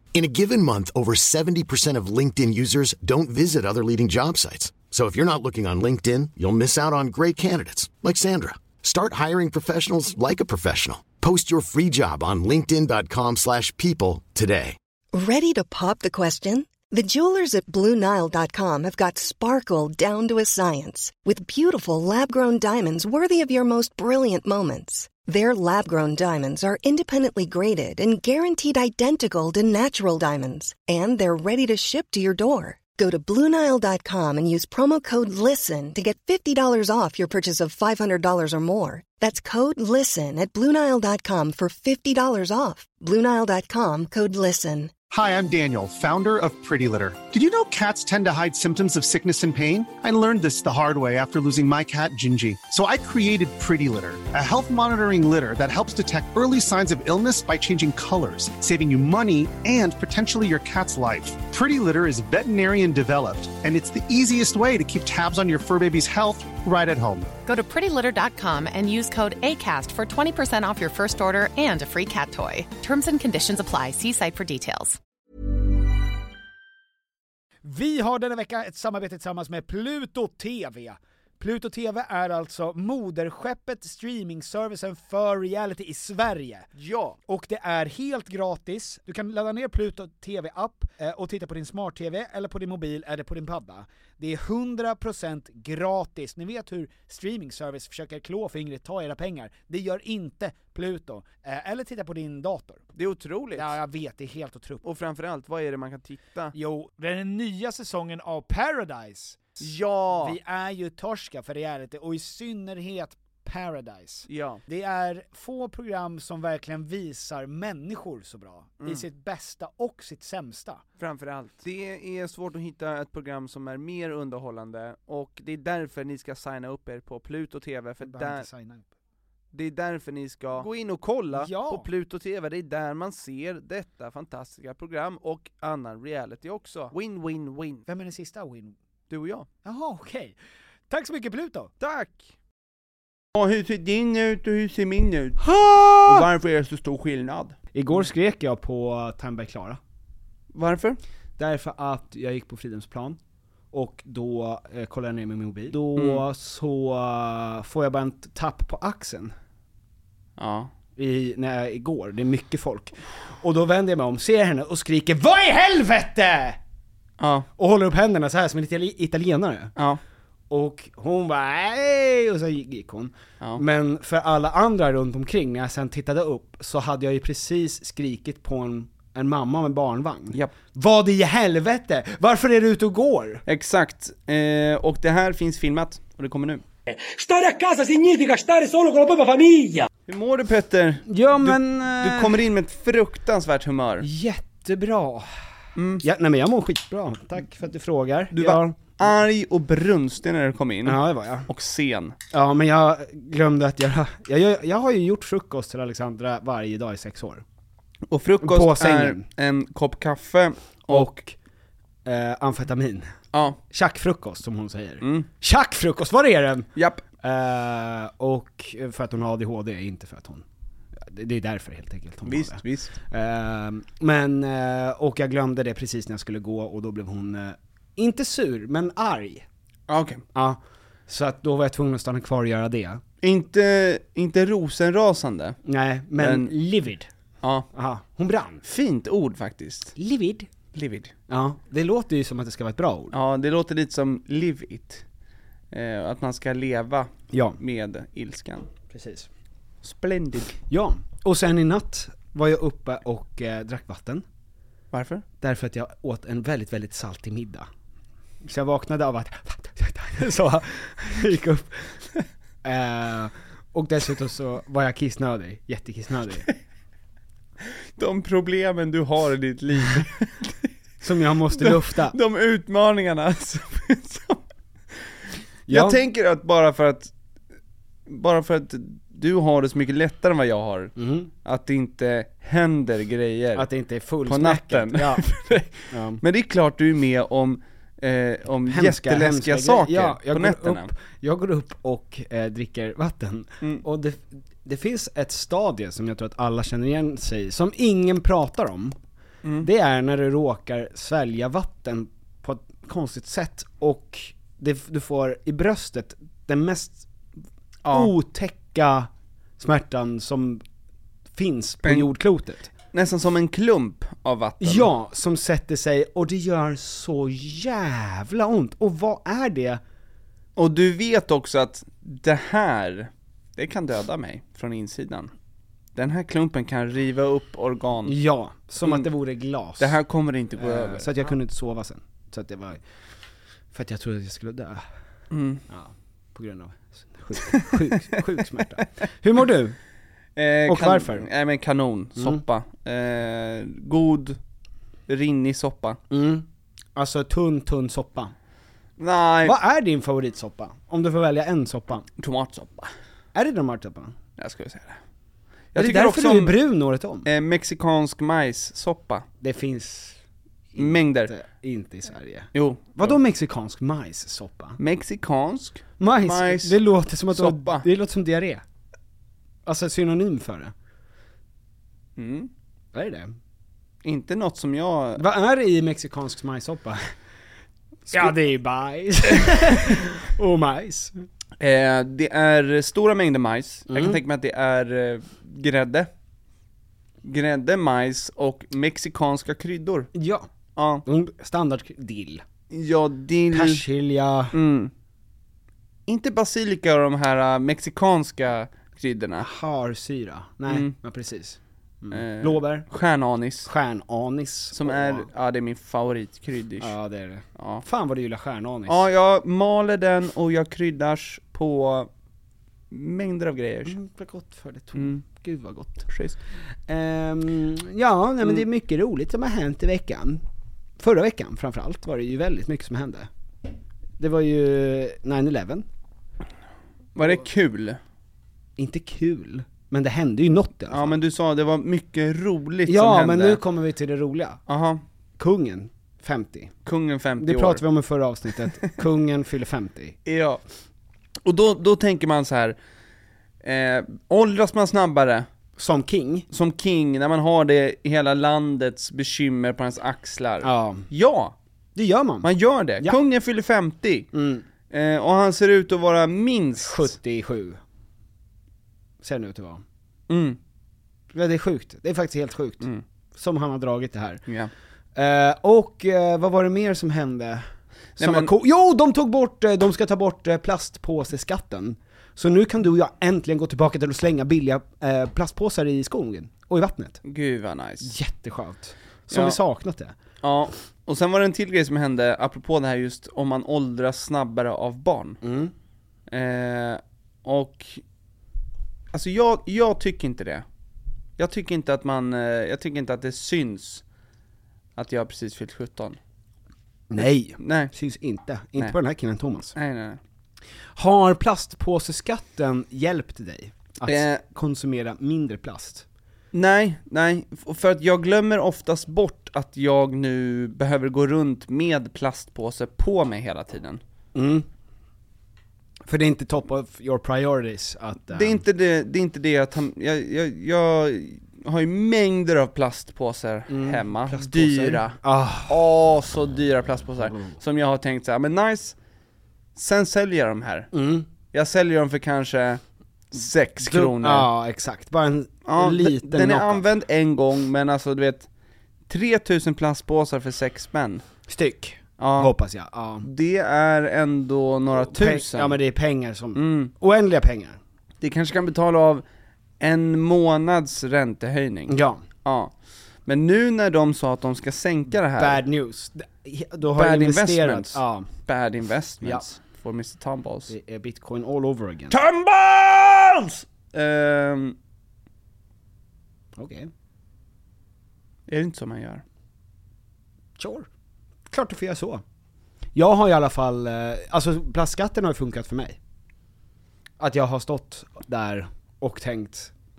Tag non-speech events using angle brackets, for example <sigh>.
In a given month, over 70% of LinkedIn users don't visit other leading job sites. So if you're not looking on LinkedIn, you'll miss out on great candidates like Sandra. Start hiring professionals like a professional. Post your free job on linkedin.com/people slash people today. Ready to pop the question? The jewelers at BlueNile.com have got sparkle down to a science with beautiful lab grown diamonds worthy of your most brilliant moments. Their lab grown diamonds are independently graded and guaranteed identical to natural diamonds, and they're ready to ship to your door. Go to BlueNile.com and use promo code LISTEN to get $50 off your purchase of $500 or more. That's code LISTEN at BlueNile.com for $50 off. BlueNile.com code LISTEN. Hi, I'm Daniel, founder of Pretty Litter. Did you know cats tend to hide symptoms of sickness and pain? I learned this the hard way after losing my cat, Gingy. So I created Pretty Litter, a health monitoring litter that helps detect early signs of illness by changing colors, saving you money and potentially your cat's life. Pretty Litter is veterinarian developed, and it's the easiest way to keep tabs on your fur baby's health right at home. Go to prettylitter.com and use code ACAST for 20% off your first order and a free cat toy. Terms and conditions apply. See site for details. Vi har denna vecka ett samarbete tillsammans med Pluto TV. Pluto TV är alltså moderskeppet streamingservicen för reality i Sverige. Ja! Och det är helt gratis. Du kan ladda ner Pluto TV-app eh, och titta på din smart-TV, eller på din mobil, eller på din padda. Det är 100% gratis. Ni vet hur streamingservice försöker klå fingret, ta era pengar. Det gör inte Pluto. Eh, eller titta på din dator. Det är otroligt. Ja, jag vet, det är helt otroligt. Och framförallt, vad är det man kan titta? Jo, den nya säsongen av Paradise Ja! vi är ju torska för reality, och i synnerhet Paradise. Ja. Det är få program som verkligen visar människor så bra, Mm. i sitt bästa och sitt sämsta. Framförallt. Det är svårt att hitta ett program som är mer underhållande, och det är därför ni ska signa upp er på Pluto TV, för Jag behöver där, inte signa upp. det är därför ni ska gå in och kolla Ja. på Pluto TV, det är där man ser detta fantastiska program, och annan reality också. Win, win, win. Vem är den sista win? Du och jag. Jaha, okej. Tack så mycket Pluto! Tack! Och hur ser din ut och hur ser min ut? Och varför är det så stor skillnad? Igår skrek jag på Tandberg Klara, Varför? därför att jag gick på Fridhemsplan, och då eh, kollade jag ner min mobil. Då så eh, får jag bara en tapp på axeln. Ja. i, när jag, igår, det är mycket folk. Och då vänder jag mig om, ser henne och skriker 'VAD I HELVETE?' Ja. Och håller upp händerna så här som en itali- italienare. Ja. Och hon bara "Hej!" och så gick hon. Ja. Men för alla andra runt omkring, när jag sen tittade upp, så hade jag ju precis skrikit på en, en mamma med barnvagn. Japp. Vad i helvete? Varför är du ute och går? Exakt. Eh, och det här finns filmat, och det kommer nu. Stare a casa significa stare solo con la propria famiglia. Hur mår du Petter? Ja men... eh, Du kommer in med ett fruktansvärt humör. Jättebra. Mm. Ja, nej men jag mår skitbra. Tack för att du frågar. Du jag... var arg och brunstig när du kom in. Ja det var jag. Och sen. Ja, men jag glömde att göra... Jag, jag, jag har ju gjort frukost till Alexandra varje dag i sex år. Och frukost På sängen. är en kopp kaffe och, eh, amfetamin. ja, Tjackfrukost, som hon säger. Mm. Tjackfrukost, var är den? japp. Eh, och för att hon har ADHD, inte för att hon... Det, det är därför helt enkelt hon har Visst, det. visst. Eh, men, eh, och jag glömde det precis när jag skulle gå och då blev hon, eh, inte sur, men arg. Ja, Okej. Ja. Så att då var jag tvungen att stanna kvar och göra det. Inte, inte rosenrasande. Nej, men, Men- livid. Ja. Aha, hon brann. Fint ord faktiskt. Livid. Live it. Ja, det låter ju som att det ska vara ett bra ord. Ja, det låter lite som live it. Eh, att man ska leva Ja, med ilskan. precis. Splendid. Ja, och sen i natt var jag uppe och eh, drack vatten, Varför? därför att jag åt en väldigt, väldigt saltig middag. Så jag vaknade av att <laughs> så gick upp. <laughs> Eh, och dessutom så var jag kissnödig, <laughs> jättekissnödig. De problemen du har i <laughs> ditt liv. Som jag måste lufta. De utmaningarna <laughs> som, Ja. som... Jag tänker att bara för att, bara för att du har det så mycket lättare än vad jag har. Mhm. Att det inte händer grejer. Att det inte är på fullsmäcket. natten. <laughs> <laughs> Ja. Ja. Men det är klart du är med om, eh, om Hemska, jätteläskiga hemska saker grejer. Ja, jag på går nätterna. Mm. Upp, jag går upp och eh, dricker vatten. Och det, det finns ett stadie som jag tror att alla känner igen sig i, som ingen pratar om. Mm. Det är när du råkar svälja vatten på ett konstigt sätt och det, du får i bröstet den mest otäcka smärtan som finns på En- jordklotet. Nästan som en klump av vatten. Ja, som sätter sig och det gör så jävla ont. Och vad är det? Och du vet också att det här, det kan döda mig från insidan. Den här klumpen kan riva upp organ. Ja, som att det vore glas. Mm. Det här kommer inte gå Eh, över. Så att jag kunde inte sova sen. Så att det var, för att jag trodde att jag skulle dö. Mm. Ja, på grund av sjuk, sjuk, sjuk smärta. Hur mår du? Eh, Och varför? Mm. Nej men kanon, soppa. Eh, god, rinnig soppa. Mm. Alltså tunn, tunn soppa. Nej, Vad är din favoritsoppa? Om du får välja en soppa. tomatsoppa. Är det tomatsoppa? Jag skulle säga det. Är Jag det tycker därför också du är om brun året om? eh, mexikansk majssoppa. Det finns Mängder. inte, inte i Sverige. Jo. Vadå mexikansk majssoppa? Mexikansk? Majs, Majs, det låter som att du har- soppa. det låter som diarré. Alltså synonym för det. Mm. Vad är det? Inte något som jag... Vad är det i mexikansk <laughs> majssoppa? Ja det är bajs. <laughs> och majs. Eh, det är stora mängder majs. Jag Mm. kan tänka mig att det är eh, grädde. Grädde, majs och mexikanska kryddor. Ja. Ja, Mm, Standard dill. ja dill... Persilja. Mm. Inte basilika och de här eh, mexikanska kryddorna. Harsyra. Nej, Mm. ja precis. Mm. Eh, Blåbär. Stjärnanis. Stjärnanis. Som Åh. är, ja det är min favoritkryddish. Ja det är det. Ja. Fan vad du gillar stjärnanis. Ja, jag maler den och jag kryddars på mängder av grejer. Mm, vad gott för det Tom. Mm. Gud vad gott. Schysst. Ehm, ja, nej, men Mm. det är mycket roligt som har hänt i veckan. Förra veckan framförallt var det ju väldigt mycket som hände. Det var ju 9-11. Var det kul? Inte kul, men det hände ju något i alla Ja fall. men du sa det var mycket roligt som Ja, hände. men nu kommer vi till det roliga. Aha, Kungen, 50. kungen 50 Det år. pratade vi om i förra avsnittet. <laughs> Kungen fyller 50. Ja. Och då, då tänker man så här. Eh, åldras man snabbare Som king. som king när man har det hela landets bekymmer på hans axlar? Ja, Ja, det gör man. man gör det. Ja. Mm. Kungen fyller 50. Eh, och han ser ut att vara minst... 77. Ser den ut att vara. Mm. Ja, det är sjukt. Det är faktiskt helt sjukt. Som han har dragit det här. Ja. Eh, och eh, vad var det mer som hände? Som Nej, men- var cool. Jo, de tog bort, eh, de ska ta bort eh, plastpåseskatten. Så nu kan du och jag äntligen gå tillbaka till att slänga billiga eh, plastpåsar i skogen och i vattnet. Gud vad nice. Jätteskönt. Som Ja. vi saknat det. Ja, och sen var det en till grej som hände, apropå det här just om man åldras snabbare av barn. Eh, och, alltså jag, jag tycker inte det. Jag tycker inte att man, eh, jag tycker inte att det syns att jag precis fyllt 17. Nej. Nej, Syns inte. Inte Nej. på den här killen Thomas. nej nej. nej. Har plastpåseskatten hjälpt dig att Eh. konsumera mindre plast? Nej, nej, F- för att jag glömmer oftast bort att jag nu behöver gå runt med plastpåse på mig hela tiden. För det är inte top of your priorities att... eh, Det är inte det, det, är inte det jag, tar, jag, jag, jag har ju mängder av plastpåsar hemma, dyra, Mm. Ah. Mm. åh så dyra plastpåsar, som jag har tänkt så här, men nice, sen säljer jag de här. Mm. Jag säljer dem för kanske 6 kronor. Ja, exakt. Bara en Ja, en d- liten den är knockout. använd en gång, men alltså du vet, 3000 plastpåsar för 6 spänn, Styck, Ja. hoppas jag. Ja. det är ändå några tusen. Mm. Peng- Ja men det är pengar som, oändliga pengar. Det kanske kan betala av en månads räntehöjning. Ja. Ja. Men nu när de sa att de ska sänka det här, Bad news. D- Då har Bad jag investerat. investments. Ja. bad investments, for Mr. Tumballs. Det är bitcoin all over again. Tumballs! Ehm, Okej. är det inte så man gör? Sure. Klart du får göra så. Jag har i alla fall, eh, alltså plastskatten har ju funkat för mig. Att jag har stått där och tänkt,